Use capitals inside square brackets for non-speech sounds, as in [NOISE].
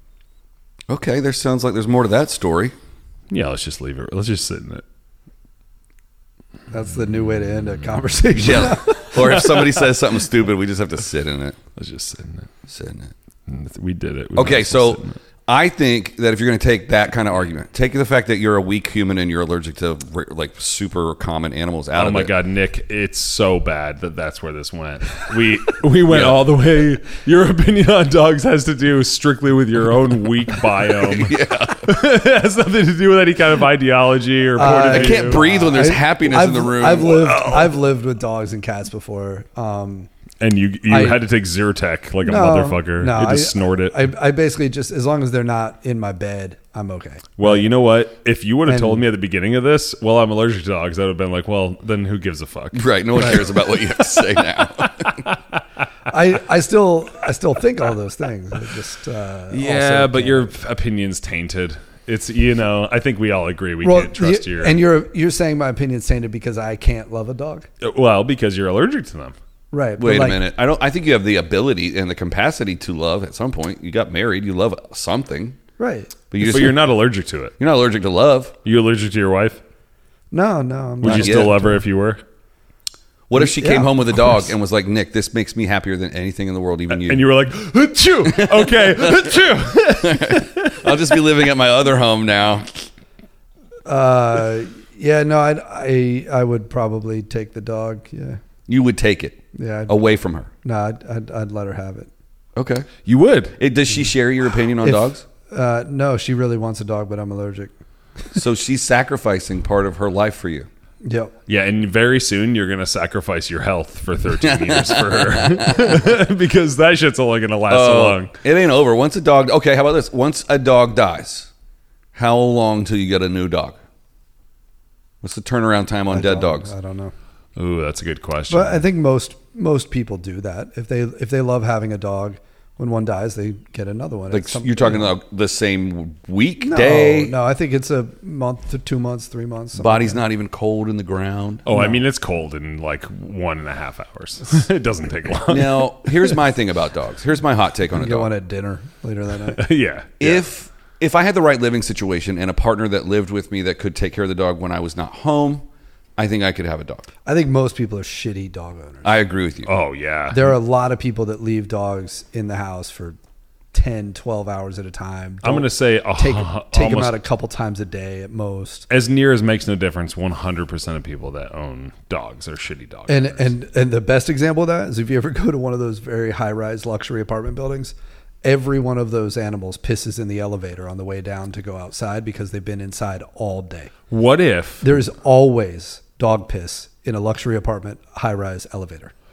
Okay, there sounds like there's more to that story. Yeah. Let's just leave it. Let's just sit in it. That's the new way to end a conversation. Yeah. [LAUGHS] or if somebody says something stupid, we just have to sit in it. Let's just sit in it. Sit in it. And We did it. We might Okay, as well sit so in it. I think that if you're going to take that kind of argument, take the fact that you're a weak human and you're allergic to r- like super common animals out Oh of my it. god, Nick! It's so bad that that's where this went. [LAUGHS] We we went all the way. Your opinion on dogs has to do strictly with your own weak [LAUGHS] biome. [LAUGHS] it has nothing to do with any kind of ideology Uh, or. point of I view. can't breathe when there's I- happiness I've, in the room. I've lived. I've lived with dogs and cats before. Um, And you you I- had to take Zyrtec like a no, motherfucker. No, you I- had to snort it. I, I basically just as long as they're not in my bed, I'm okay. well, you know what? If you would have And- told me at the beginning of this, well, I'm allergic to dogs, I would have been like, well, then who gives a fuck? Right, no one cares about what you have to say now. I, I still I still think all those things. I just uh, Yeah, also but can't. your opinion's tainted. It's you know, I think we all agree we Well, can't trust you- your and you're you're saying my opinion's tainted because I can't love a dog, well because you're allergic to them. right? but Wait like, a minute. I don't I think you have the ability and the capacity to love at some point. You got married, you love something. right? But you just but you're not allergic to it. you're not allergic to love. You allergic to your wife? No, no, I'm Would not. you still yet. love her if you were? What if she Yeah, came home with a of dog and was like, "Nick, this makes me happier than anything in the world, even you." And you were like, "Achoo! okay, achoo!" I'll just be living at my other home now. Uh, yeah, no, I'd, I I would probably take the dog. Yeah, You would take it yeah. I'd, away from her. No, I'd, I'd, I'd let her have it. Okay. You would. It, does she share your opinion on If- dogs? Uh, no, she really wants a dog, but I'm allergic. So she's sacrificing part of her life for you. Yep. Yeah, and very soon you're gonna sacrifice your health for 13 years for her [LAUGHS] because that shit's only gonna last Oh. so long. Uh, It ain't over. Once a dog. Okay. How about this? Once a dog dies, how long till you get a new dog? What's the turnaround time on I dead don't- dogs? I don't know, Ooh, that's a good question. but uh, I think most most people do that. If they if they love having a dog, when one dies, they get another one. Like It's some- you're talking about the same week, no, day. No, I think it's a month to two months, three months. something Body's like that. not even cold in the ground. oh, I mean, it's cold in like one and a half hours. [LAUGHS] it doesn't take long. Now, here's my thing about dogs. Here's my hot take on a Go on dog. at dinner later that night. yeah. If if I had the right living situation and a partner that lived with me that could take care of the dog when I was not home, I think I could have a dog. I think most people are shitty dog owners. I agree with you. Oh yeah. There are a lot of people that leave dogs in the house for 10, 12 hours at a time. I'm Don't gonna say uh, take, take them almost- out a couple times a day at most. as near as makes no difference. 100 percent of people that own dogs are shitty dogs. And and and the best example of that is if you ever [LAUGHS] go to one of those very high rise luxury apartment buildings, every one of those animals pisses in the elevator on the way down to go outside because they've been inside all day. what if? There is always dog piss in a luxury apartment high rise elevator.